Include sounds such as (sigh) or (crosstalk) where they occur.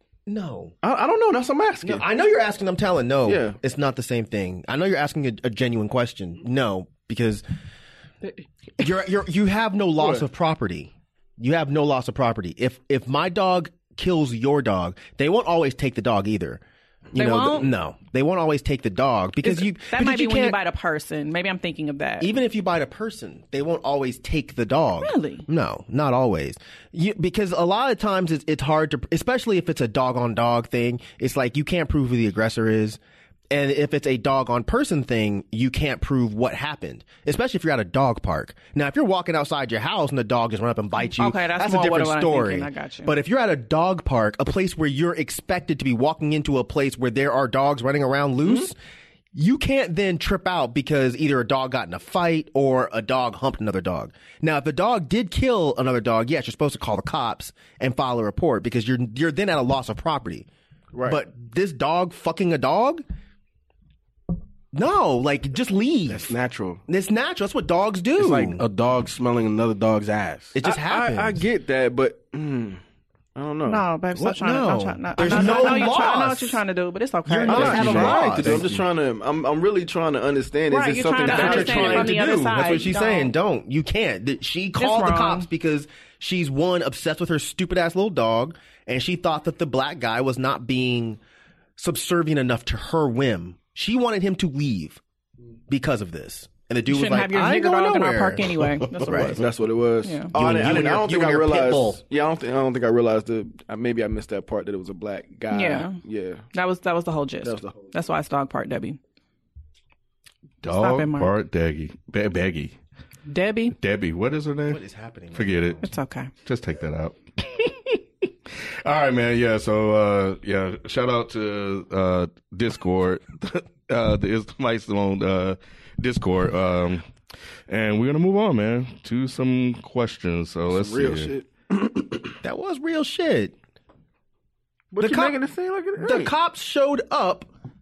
No. I, I don't know. That's what I'm asking. No, I know you're asking. I'm telling. No, Yeah. it's not the same thing. I know you're asking a, a genuine question. No, because you're you're you have no loss of property. You have no loss of property. If if my dog kills your dog, they won't always take the dog either. You They know, th- won't? no, they won't always take the dog because you that because might be you when you can't- bite a person. Maybe I'm thinking of that. even if you bite a person, they won't always take the dog. Really? No, not always. You, because a lot of times it's, it's hard to, especially if it's a dog on dog thing, it's like you can't prove who the aggressor is. And if it's a dog on person thing, you can't prove what happened, especially if you're at a dog park. Now, if you're walking outside your house and the dog just run up and bite you, Okay, that's a more what different I'm story. thinking. I got you. But if you're at a dog park, a place where you're expected to be walking into a place where there are dogs running around loose, you can't then trip out because either a dog got in a fight or a dog humped another dog. Now, if the dog did kill another dog, yes, you're supposed to call the cops and file a report because you're you're then at a loss of property. Right. But this dog fucking a dog? No, like just leave. That's natural. It's natural. That's what dogs do. It's like a dog smelling another dog's ass. it just happens. I, I get that, but mm, I don't know. no, babe, stop What? trying to. I'm No. trying, no, There's I know, I no know you're trying- I know loss. what you're trying to do, but it's okay. You're I not don't have a Right. right to do. I'm Thank just trying to. I'm, I'm really trying to understand. Is Right, it you're something trying to that you're understand it trying from to the other do? side. That's what she's Don't. saying. Don't. You can't. Th- She called the wrong. cops because she's one obsessed with her stupid ass little dog, and she thought that the black guy was not being subservient enough to her whim. She wanted him to leave because of this, and the dude You was shouldn't like, have your "I ain't nigger going dog in nowhere." our park (laughs) anyway. That's what it was. That's what it was. Yeah. Oh, You I, didn't, I and- you didn't- I and your- don't you think I and your pit bull. realized. Yeah, I don't think I don't think I realized the. I, maybe I missed that part that it was a black guy. Yeah. yeah. That was that was the whole gist. That was the whole- That's why it's dog part Debbie. Stop it, Dog Mark. Bart Daggy, ba- Baggy, Debbie, Debbie. What is her name? What is happening? Forget it. it's okay. Just take that out. All right, man. Yeah. So, uh, yeah. Shout out to uh, Discord, (laughs) uh, the Islamites on uh, Discord, um, and we're gonna move on, man, to some questions. So let's Real see. shit. That was real shit. But The you cop- making it seem like it The ain't. cops showed up,